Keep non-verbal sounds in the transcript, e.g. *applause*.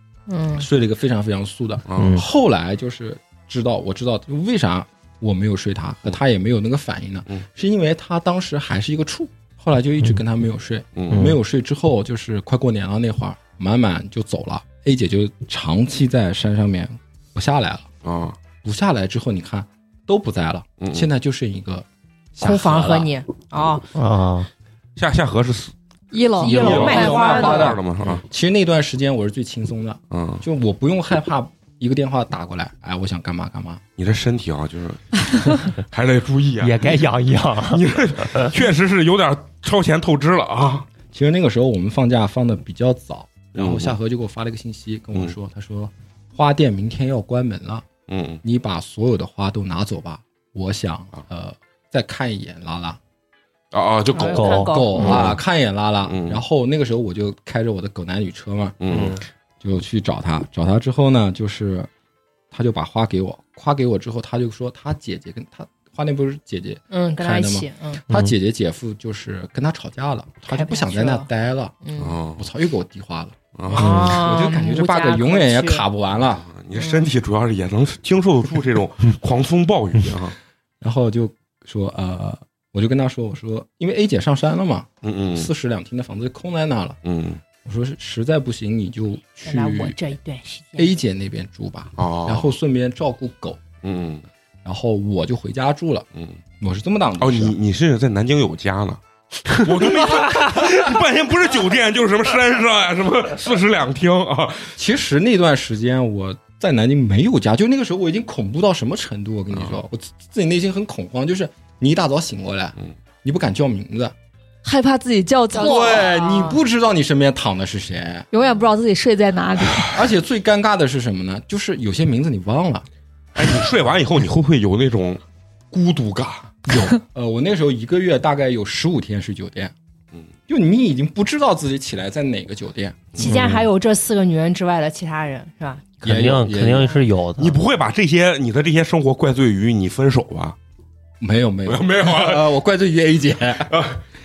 嗯睡了一个非常非常素的。嗯嗯后来就是知道，我知道为啥我没有睡他，可他也没有那个反应呢嗯，是因为他当时还是一个处，后来就一直跟他没有睡，嗯没有睡之后就是快过年了那会儿，满满就走了，A 姐就长期在山上面不下来了，啊，不下来之后你看都不在了，嗯现在就剩一个下空房河和了你啊，啊，下下河是死一楼一楼哦卖花花的的了吗？啊，其实那段时间我是最轻松的，嗯，就我不用害怕一个电话打过来，哎，我想干嘛干嘛。你这身体啊，就是 *laughs* 还得注意啊，也该养一养。你这确实是有点超前透支了啊。其实那个时候我们放假放的比较早，然后嗯夏荷就给我发了一个信息跟我说，他说花店明天要关门了，嗯，你把所有的花都拿走吧，我想呃再看一眼拉拉啊啊，就狗，狗看狗嗯啊，看一眼拉拉嗯。然后那个时候我就开着我的狗男女车嘛，嗯就去找他，找他之后呢，就是他就把花给我，花给我之后，他就说他姐姐跟他花店不是姐姐，嗯，跟他一看着吗起，嗯他姐姐姐夫就是跟他吵架了，他就不想在那待了。嗯啊我操，又给我递花了，啊，啊， *laughs* 我就感觉这无家 bug 可永远也去卡不完了。你这身体主要是也能经受住这种狂风暴雨啊。然后就说呃，我就跟他说，我说因为 A 姐上山了嘛，嗯嗯四室两厅的房子就空在那了。嗯，我说是实在不行你就去来我这一段时间 A 姐那边住吧，哦，然后顺便照顾狗，嗯然后我就回家住了。嗯，我是这么啊当的。哦，你你是在南京有家呢。我都没看，半天不是酒店就是什么山上呀、什么四室两厅啊，其实那段时间我在南京没有家，就那个时候我已经恐怖到什么程度？我跟你啊说，我自自己内心很恐慌，就是你一大早醒过来，嗯你不敢叫名字，害怕自己叫错，对你不知道你身边躺的是谁，啊永远不知道自己睡 *laughs* 在哪里。而且最尴尬的是什么呢？就是有些名字你忘了。哎，你睡完以后你会不会有那种孤独感？呃，我那时候一个月大概有十五天睡酒店，嗯，就你已经不知道自己起来在哪个酒店，期间还有这四个女人之外的其他人是吧？ *laughs* 肯也定有肯定是有的。你不会把这些你的这些生活怪罪于你分手吧？没有没有没有啊，呃，我怪罪于 A 姐， *laughs*